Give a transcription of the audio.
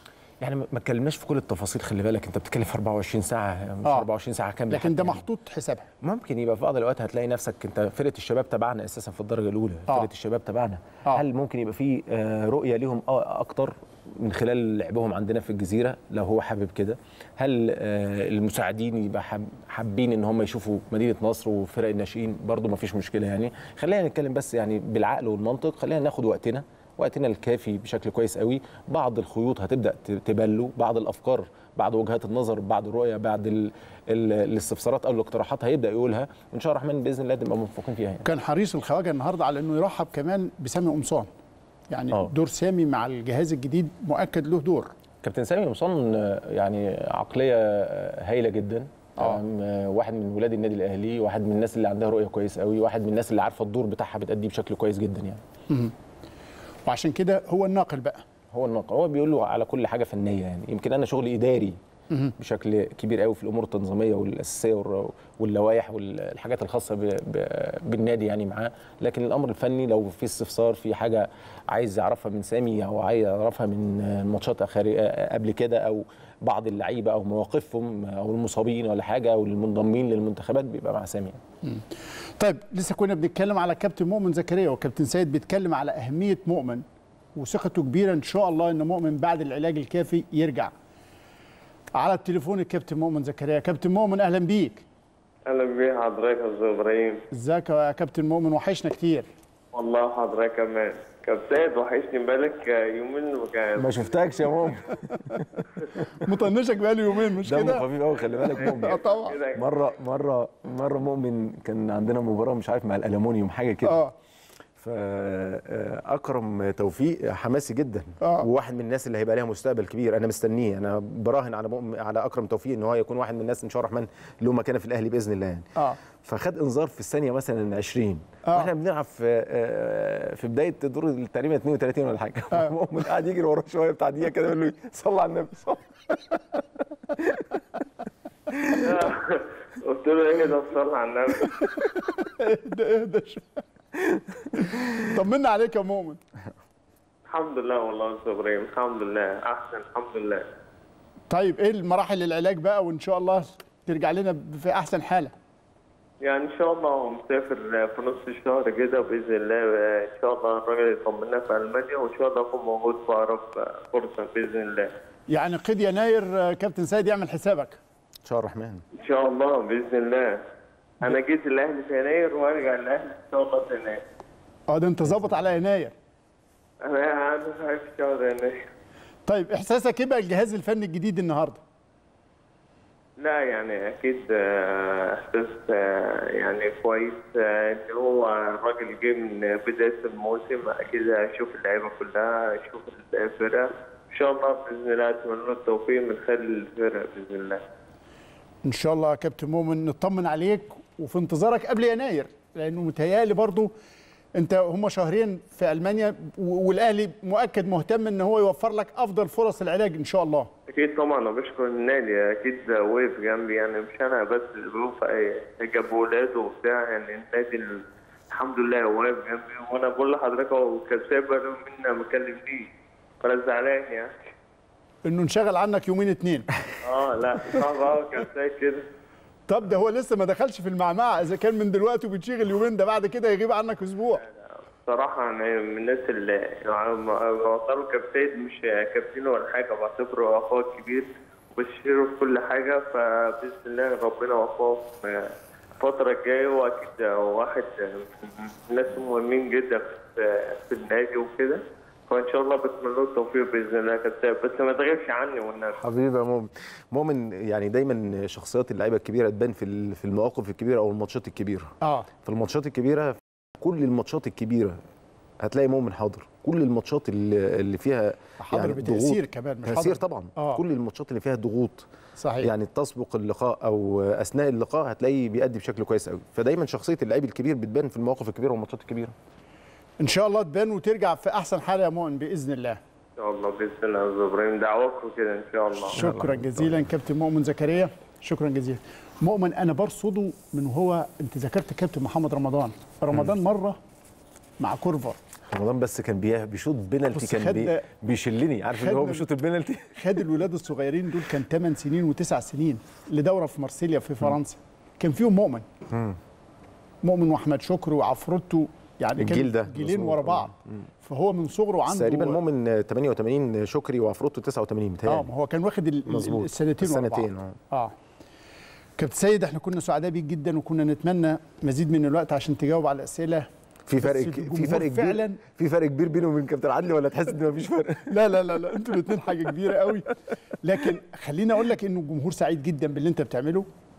يعني ما اتكلمناش في كل التفاصيل خلي بالك انت بتتكلم في 24 ساعة مش آه. 24 ساعة كاملة لكن ده يعني. محطوط حسابها ممكن يبقى في بعض الأوقات هتلاقي نفسك انت فرقة الشباب تبعنا أساسا في الدرجة الأولى آه. فرقة الشباب تبعنا آه. هل ممكن يبقى في آه، رؤية ليهم أكتر من خلال لعبهم عندنا في الجزيرة لو هو حابب كده هل آه، المساعدين يبقى حاب- حابين إن هم يشوفوا مدينة نصر وفرق الناشئين برضو ما فيش مشكلة يعني خلينا نتكلم بس يعني بالعقل والمنطق خلينا ناخد وقتنا وقتنا الكافي بشكل كويس قوي. بعض الخيوط هتبدأ تبلو بعض الأفكار بعض وجهات النظر بعض الرؤية بعد ال- ال- الاستفسارات أو الاقتراحات هيبدأ يقولها. وان شاء الله الرحمن بإذن الله نبقى موفقين فيها يعني. كان حريص الخواجة النهارده على إنه يرحب كمان بسامي قمصان. يعني آه. دور سامي مع الجهاز الجديد مؤكد له دور. كابتن سامي قمصان يعني عقلية هايلة جدا. تمام. آه، واحد من ولاد النادي الأهلي واحد من الناس اللي عندها رؤية كويس قوي واحد من الناس اللي عارفة الدور بتاعها بتأديه بشكل كويس جدا يعني. مم. وعشان كده هو الناقل بقى هو الناقل هو بيقول له على كل حاجة فنية يعني يمكن أنا شغلي إداري. بشكل كبير قوي في الأمور التنظيمية والأساسية واللوائح والحاجات الخاصة بالنادي يعني معاه لكن الأمر الفني لو في استفسار في حاجة عايز يعرفها من سامي أو عايز يعرفها من الماتشات أخري- قبل كده أو بعض اللعيبة أو مواقفهم أو المصابين ولا حاجة أو المنضمين للمنتخبات بيبقى مع سامي. يعني. طيب لسه كنا بنتكلم على كابتن مؤمن زكريا وكابتن سيد بيتكلم على أهمية مؤمن وثقته كبيرة إن شاء الله إن مؤمن بعد العلاج الكافي يرجع. على التليفون الكابتن مؤمن زكريا. كابتن مؤمن أهلا بيك. أهلا بيك حضرتك يا أستاذ إبراهيم. إزيك يا كابتن مؤمن؟ وحشنا كتير. والله حضرتك كمان. كابتن وحشني بالك يومين وكان ما شفتكش يا مؤمن مطنشك بقالي يومين مش دمه كده؟ خفيف قوي خلي بالك آه مؤمن طبعا مرة مرة مرة مؤمن كان عندنا مباراة مش عارف مع الالومنيوم حاجة كده. آه. فأكرم توفيق حماسي جدا. آه. وواحد من الناس اللي هيبقى ليها مستقبل كبير. أنا مستنيه. أنا براهن على مؤمن على أكرم توفيق إن هو يكون واحد من الناس إن شاء الله الرحمن له مكانة في الأهلي بإذن الله يعني. آه. فخد إنذار في الثانية مثلا 20 آه. وإحنا بنلعب في آه، في بداية دور تقريبا 32 ولا حاجة. مؤمن قاعد يجري وراه شوية بتاع دقيقة كده يقول له صلى على النبي صلى. قلت له إيه ده؟ صلى على النبي. اهدى اهدى شوية. طمنا عليك يا مؤمن. الحمد لله والله يا أستاذ إبراهيم. الحمد لله. أحسن. الحمد لله. طيب إيه المراحل العلاج بقى؟ وإن شاء الله ترجع لنا في أحسن حالة. يعني إن شاء الله مسافر في نص الشهر كده بإذن الله. إن شاء الله الراجل يطمنا في ألمانيا وإن شاء الله أكون موجود في أقرب فرصة بإذن الله. يعني قيد يناير كابتن سيد يعمل حسابك. ان شاء الله الرحمن. إن شاء الله بإذن الله. أنا جيت الاهلي في يناير وأرجع الاهلي ان شاء الله في يناير. آه ده انت ظابط على يناير. أنا عندي في شهر يناير. طيب إحساسك إيه بقى الجهاز الفني الجديد النهارده؟ لا يعني أكيد آه، إحساس آه، يعني كويس آه، ان هو الراجل جه من بداية الموسم أكيد هيشوف اللعيبة كلها هيشوف الفرقة. إن شاء الله بإذن الله أتمنى له التوفيق من خلال الفرقة بإذن الله. إن شاء الله يا كابتن مؤمن نطمن عليك وفي انتظارك قبل يناير لأنه متهيألي برضو أنت هم شهرين في ألمانيا والأهلي مؤكد مهتم إن هو يوفر لك أفضل فرص العلاج إن شاء الله. أكيد طبعا أنا بشكر النادي أكيد وقف جنبي يعني مش أنا بس بشوف جاب ولاده وبتاع يعني النادي ال- الحمد لله واقف جنبي وأنا بقول لحضرتك هو كساب بقاله منا ما كلمنيش فانا زعلان يعني. إنه انشغل عنك يومين اتنين. آه لا صعب قوي كساب كده طب ده هو لسه ما دخلش في المعمعة. إذا كان من دلوقتي وبتشيغل يومين ده بعد كده يغيب عنك أسبوع. صراحة أنا من الناس اللي يعني كابتن مش كابتن ولا حاجة بعتبره أخوه الكبير وبشيره في كل حاجة. فبإذن الله ربنا يوفقه في الفترة الجاية. وأكيد واحد من الناس المهمين جدا في النادي وكده. فإن شاء الله بتمنى له التوفيق بإذن الله. كابتن بس ما تغيبش عني والنبي حبيبي يا مؤمن. مؤمن يعني دايما شخصيات اللعيبة الكبيرة تبان في ال- في المواقف الكبيرة أو الماتشات الكبيرة. آه. في الماتشات الكبيرة كل الماتشات الكبيرة هتلاقي مؤمن حاضر. كل الماتشات اللي اللي فيها حاضر بتأثير ضغوط- كمان، مش تأثير طبعا. آه. كل الماتشات اللي فيها ضغوط صحيح. يعني تسبق اللقاء أو أثناء اللقاء هتلاقيه بيأدي بشكل كويس قوي فدايما شخصية اللعيب الكبير بتبان في المواقف الكبيرة والماتشات الكبيرة. إن شاء الله تبان وترجع في أحسن حاله يا مؤمن بإذن الله. إن شاء الله بإذن الله يا أستاذ إبراهيم دعواكم كده إن شاء الله. شكرا جزيلا كابتن مؤمن زكريا. شكرا جزيلا. مؤمن أنا برصده من هو أنت ذكرت كابتن محمد رمضان. رمضان مرة مع كورفر. رمضان بس كان بيه- بيشوط بينالتي كان بي خد- بيشلني. عارف إن هو بيشوط البينالتي؟ خد الولاد الصغيرين دول كان 8 سنين و9 سنين لدورة في مارسيليا في فرنسا. كان فيهم مؤمن. مؤمن وأحمد شكري وعفروتو يعني الجيل ده. جيلين ورا بعض. فهو من صغره عنده تقريبا مؤمن 88 شكري وعفروتو 89 متهيألي. آه ما هو كان واخد. السنتين. السنتين آه. آه. كابتن سيد إحنا كنا سعداء بيك جدا وكنا نتمنى مزيد من الوقت عشان تجاوب على الأسئلة. في فرق في فرق كبير فعلا في فرق كبير بينه وبين كابتن عدلي ولا تحس إن مفيش فرق؟ لا لا لا لا أنتوا الاثنين حاجة كبيرة قوي. لكن خليني أقول لك إنه الجمهور سعيد جدا باللي أنت بتعمله.